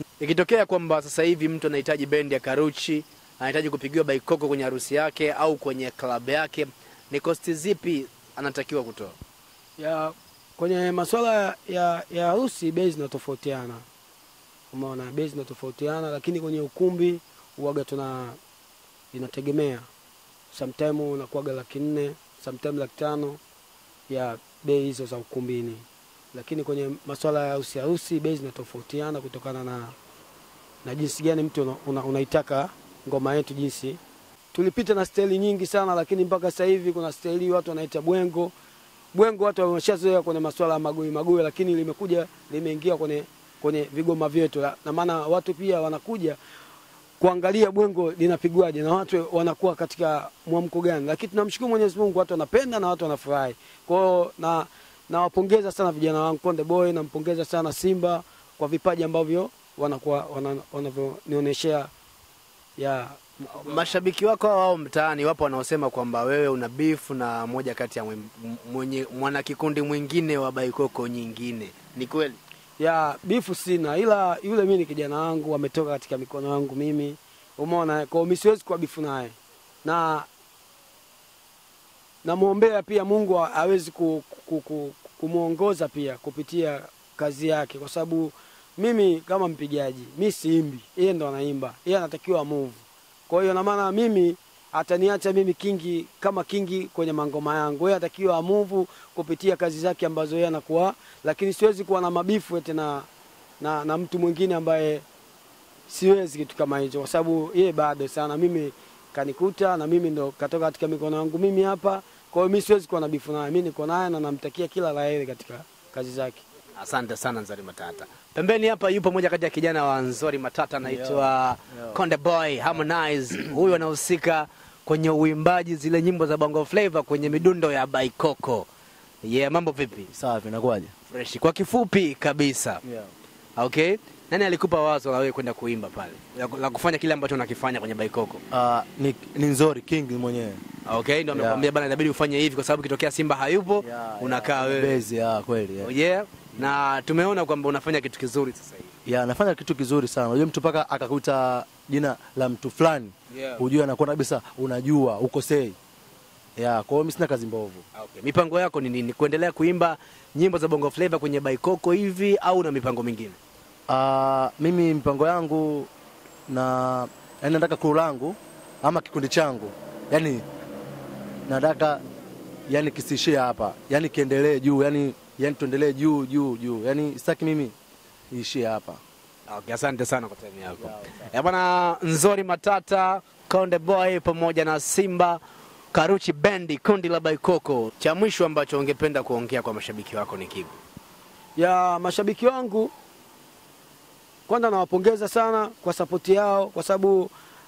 Ikitokea kwamba sasa hivi mtu anahitaji bendi ya Karuchi, anahitaji kupigiwa baikoko kwenye harusi yake au kwenye klabu yake, ni kosti zipi anatakiwa kutoa? ya kwenye masuala ya ya harusi bei zinatofautiana, umeona, bei zinatofautiana, lakini kwenye ukumbi uwaga tuna inategemea, sometime unakuwaga laki nne, sometime laki tano ya bei hizo za ukumbini, lakini kwenye masuala ya harusi harusi bei zinatofautiana kutokana na na jinsi gani mtu unaitaka una- una- ngoma yetu jinsi. Tulipita na staili nyingi sana, lakini mpaka sasa hivi kuna staili watu wanaita bwengo bwengo watu wameshazoea kwenye masuala ya magoi magoi, lakini limekuja limeingia kwenye kwenye vigoma vyetu, na maana watu pia wanakuja kuangalia bwengo linapigwaje na watu wanakuwa katika mwamko gani, lakini tunamshukuru Mwenyezi Mungu, watu wanapenda na watu wanafurahi. Kwa na nawapongeza sana vijana wangu Konde Boy, nampongeza sana Simba kwa vipaji ambavyo wanakuwa wana- wanavyonionyeshea ya Mashabiki wako wao mtaani wapo wanaosema kwamba wewe una beef na moja kati ya mwen- mwenye mwanakikundi mwingine wa Baikoko nyingine, ni kweli? ya bifu sina, ila yule mimi ni kijana wangu, ametoka katika mikono yangu mimi, umeona. Kwa hiyo siwezi kuwa bifu naye, na namwombea pia Mungu awezi ku, ku, ku, kumwongoza pia kupitia kazi yake, kwa sababu mimi kama mpigaji mi siimbi, yeye ndo anaimba, yeye anatakiwa move. Kwa hiyo na maana mimi ataniacha mimi kingi kama kingi kwenye mangoma yangu, yeye atakiwa amuvu kupitia kazi zake ambazo yeye anakuwa, lakini siwezi kuwa na mabifu eti na, na, na mtu mwingine ambaye siwezi kitu kama hicho, kwa sababu yeye bado sana, mimi kanikuta na mimi ndo katoka katika mikono yangu mimi hapa. Kwa hiyo mimi siwezi kuwa na bifu naye, mimi niko naye na namtakia kila la heri katika kazi zake. Asante sana Nzori Matata. Pembeni hapa yupo moja kati ya kijana wa Nzori Matata anaitwa Konde Boy Harmonize. Huyu anahusika kwenye uimbaji zile nyimbo za Bongo Flava kwenye midundo ya Baikoko. Yeah, mambo vipi? Safi, inakuwaje? Fresh. Kwa kifupi kabisa. Yeah. Okay? Nani alikupa wazo la wewe kwenda kuimba pale? La, kufanya kile ambacho unakifanya kwenye Baikoko? Uh, ni, ni Nzori King mwenyewe. Okay, ndio Yeah. bana inabidi ufanye hivi kwa sababu kitokea Simba hayupo yeah, unakaa yeah, wewe. Bezi, yeah, kweli. Oh, Yeah. Na tumeona kwamba unafanya kitu kizuri sasa hivi. Yeah, anafanya kitu kizuri sana. Unajua mtu mpaka akakuta jina la mtu fulani. Yeah. Ujue anakuwa kabisa unajua ukosei. Yeah, kwa hiyo mimi sina kazi mbovu. Okay. Mipango yako ni nini? Kuendelea kuimba nyimbo za Bongo Flava kwenye Baikoko hivi au na mipango mingine? Uh, mimi mipango yangu na yani nataka kuru langu ama kikundi changu. Yaani nataka yani kisiishie hapa. yani kiendelee juu, yani yani tuendelee juu juu juu. yani sitaki mimi iishie hapa. Okay, asante sana kwa time yako. Eh, bwana Nzori Matata, Konde Boy pamoja na Simba Karuchi Bendi, kundi la Baikoko. Cha mwisho ambacho ungependa kuongea kwa mashabiki wako ni kipi? ya mashabiki wangu, kwanza nawapongeza sana kwa sapoti yao, kwa sababu